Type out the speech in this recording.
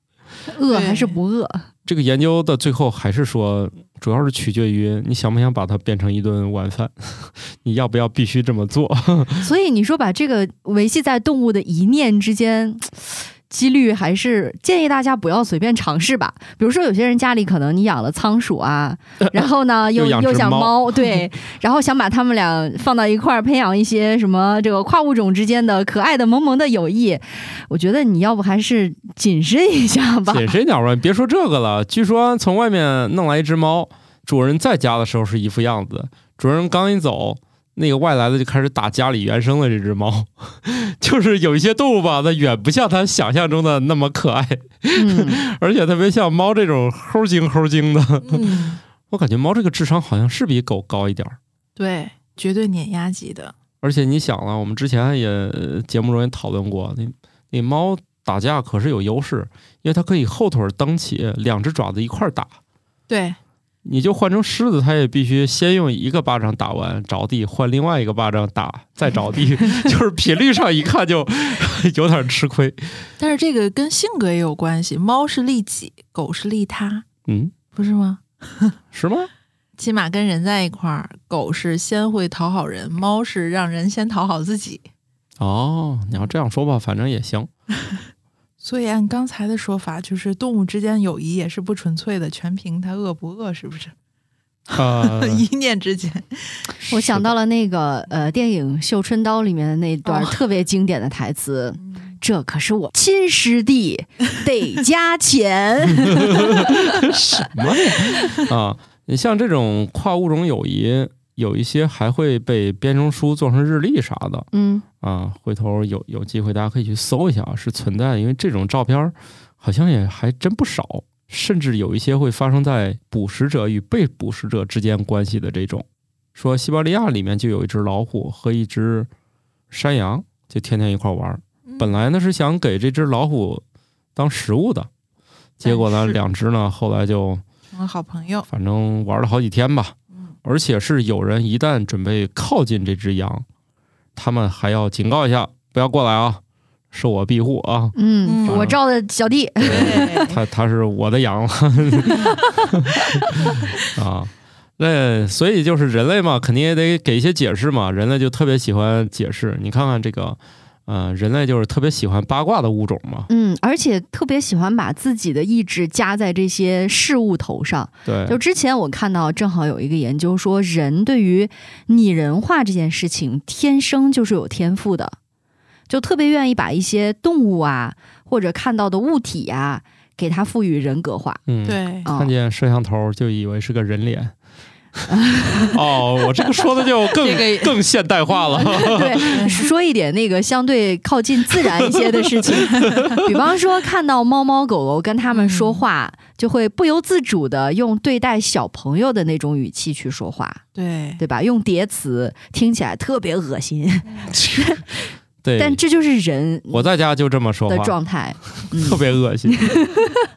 饿还是不饿？这个研究的最后还是说，主要是取决于你想不想把它变成一顿晚饭， 你要不要必须这么做。所以你说把这个维系在动物的一念之间。几率还是建议大家不要随便尝试吧。比如说，有些人家里可能你养了仓鼠啊，然后呢又 又养只想猫猫， 对，然后想把它们俩放到一块儿培养一些什么这个跨物种之间的可爱的萌萌的友谊。我觉得你要不还是谨慎一下吧。谨慎一点吧，别说这个了。据说从外面弄来一只猫，主人在家的时候是一副样子，主人刚一走，那个外来的就开始打家里原生的这只猫。 就是有一些动物吧，它远不像它想象中的那么可爱， 嗯，而且特别像猫这种齁精齁精的。 嗯，我感觉猫这个智商好像是比狗高一点儿。对，绝对碾压级的。而且你想了，我们之前也呃节目中也讨论过，那那猫打架可是有优势，因为它可以后腿蹬起，两只爪子一块儿打。对，你就换成狮子，它也必须先用一个巴掌打完着地，换另外一个巴掌打再着 地，就是频率上一看就有点吃亏。但是这个跟性格也有关系。猫是利己，狗是利他，嗯，不是吗？是吗？起码跟人在一块儿，狗是先会讨好人，猫是让人先讨好自己。哦，你要这样说吧，反正也行。所以按刚才的说法，就是动物之间友谊也是不纯粹的，全凭它饿不饿，是不是？，啊 一念之间，我想到了那个呃电影《绣春刀》里面的那段哦特别经典的台词。嗯这可是我亲师 弟，得加钱。啊，你像这种跨物种友谊，有一些还会被编成书做成日历啥的嗯，啊。回头有有机会大家可以去搜一下，啊，是存在的，因为这种照片儿好像也还真不少，甚至有一些会发生在捕食者与被捕食者之间关系的这种。说西伯利亚里面就有一只老虎和一只山羊，就天天一块儿玩儿。本来呢是想给这只老虎当食物的，结果呢但是两只呢后来就成嗯了好朋友，反正玩了好几天吧。嗯而且是有人一旦准备靠近这只羊，他们还要警告一下，不要过来啊，受我庇护 啊。嗯，嗯我照的小弟，对，它它是我的 羊了啊。那所以就是人类嘛，肯定也得给一些解释嘛。人类就特别喜欢解释，你看看这个，呃，人类就是特别喜欢八卦的物种嘛。嗯，而且特别喜欢把自己的意志加在这些事物头上。对，就之前我看到正好有一个研究说，人对于拟人化这件事情天生就是有天赋的，就特别愿意把一些动物啊或者看到的物体啊给它赋予人格化。嗯，对，啊看，见摄像头就以为是个人脸。 哦，我这个说的就更、这个也更现代化了。对，说一点那个相对靠近自然一些的事情，比方说看到猫猫狗狗跟它们说嗯话，就会不由自主的用对待小朋友的那种语气去说话，对，对吧？用叠词听起来特别恶心， 对，但这就是人我在家就这么说的话，状态。特别恶心。